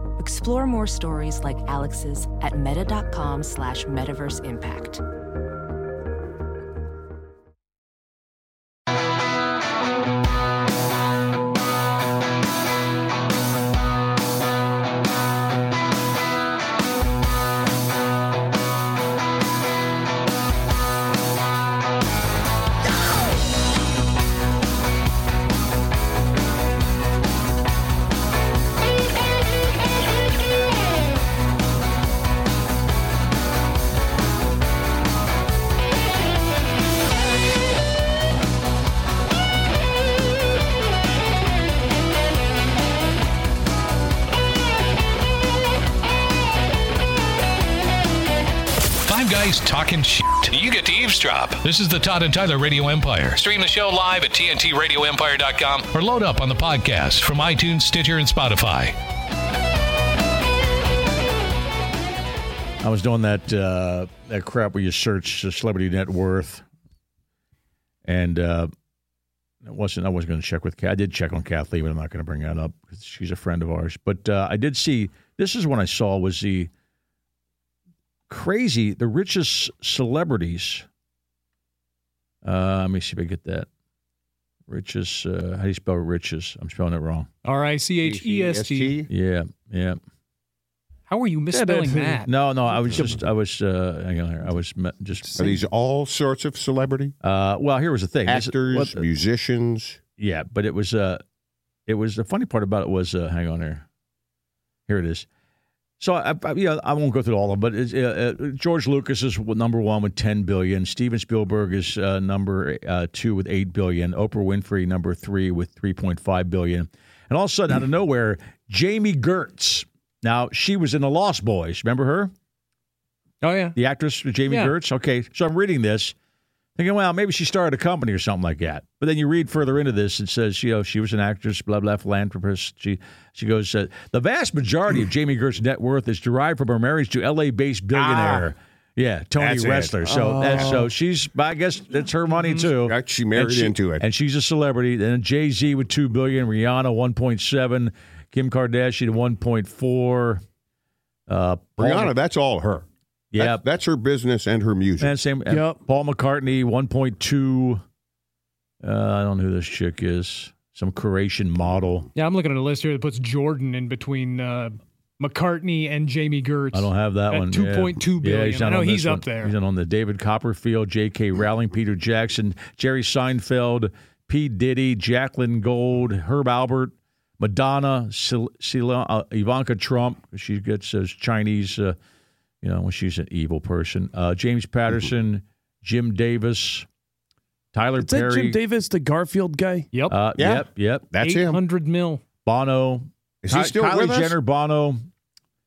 Explore more stories like Alex's at meta.com slash metaverse impact. talking shit. You get to eavesdrop. This is the Todd and Tyler Radio Empire. Stream the show live at TNTRadioEmpire.com or load up on the podcast from iTunes, Stitcher, and Spotify. I was doing that uh, that crap where you search celebrity net worth, and uh, it wasn't. I wasn't going to check with. Kath. I did check on Kathleen, but I'm not going to bring that up because she's a friend of ours. But uh, I did see. This is what I saw was the crazy. The richest celebrities. Uh, let me see if I get that. Richest. Uh, how do you spell riches? I'm spelling it wrong. R I C H E S T. Yeah, yeah. How are you misspelling Yeah, that? No, no. I was just. I was. Uh, hang on here. I was me- just. Are these all sorts of celebrity Uh, well, here was the thing. This- actors, what- musicians? yeah, but it was. Uh, it was the funny part about it was. Uh, hang on here. Here it is. So I, I, you know, I won't go through all of them, but it's, uh, uh, George Lucas is number one with ten billion. Steven Spielberg is uh, number uh, two with eight billion. Oprah Winfrey number three with three point five billion. And all of a sudden, out of nowhere, Jamie Gertz. Now she was in The Lost Boys. Remember her? Oh, yeah. The actress Jamie Yeah. Gertz. Okay, so I'm reading this, thinking, well, maybe she started a company or something like that. But then you read further into this, it says, you know, she was an actress, blah blah, philanthropist. She she goes, uh, the vast majority of Jamie Gertz's net worth is derived from her marriage to L.A.-based billionaire. Yeah, Tony Ah. That's it. Wrestler. So that's so she's. I guess that's her money too. Right, she married And into it. and she's a celebrity. Then Jay Z with two billion, Rihanna one point seven, Kim Kardashian one point four. Uh, Paul Brianna, that's all her. Yeah. That- that's her business and her music. And same. and Yep. Paul McCartney, 1.2. Uh, I don't know who this chick is. Some Croatian model. Yeah, I'm looking at a list here that puts Jordan in between uh, McCartney and Jamie Gertz. I don't have that At one. Two point two billion. Yeah, he's I not know on this he's up one. there. He's not on the David Copperfield, J.K. Rowling, Peter Jackson, Jerry Seinfeld, P. Diddy, Jacqueline Gold, Herb Albert, Madonna, Sil- Sila- uh, Ivanka Trump. She gets those Chinese, uh, you know, when she's an evil person. Uh, James Patterson, Jim Davis, Tyler Is that Perry. Jim Davis, the Garfield guy? yep. Uh, Yeah. Yep, yep. that's him. 800 mil. Bono. Is he Ky- still Kylie with us? Jenner, Bono,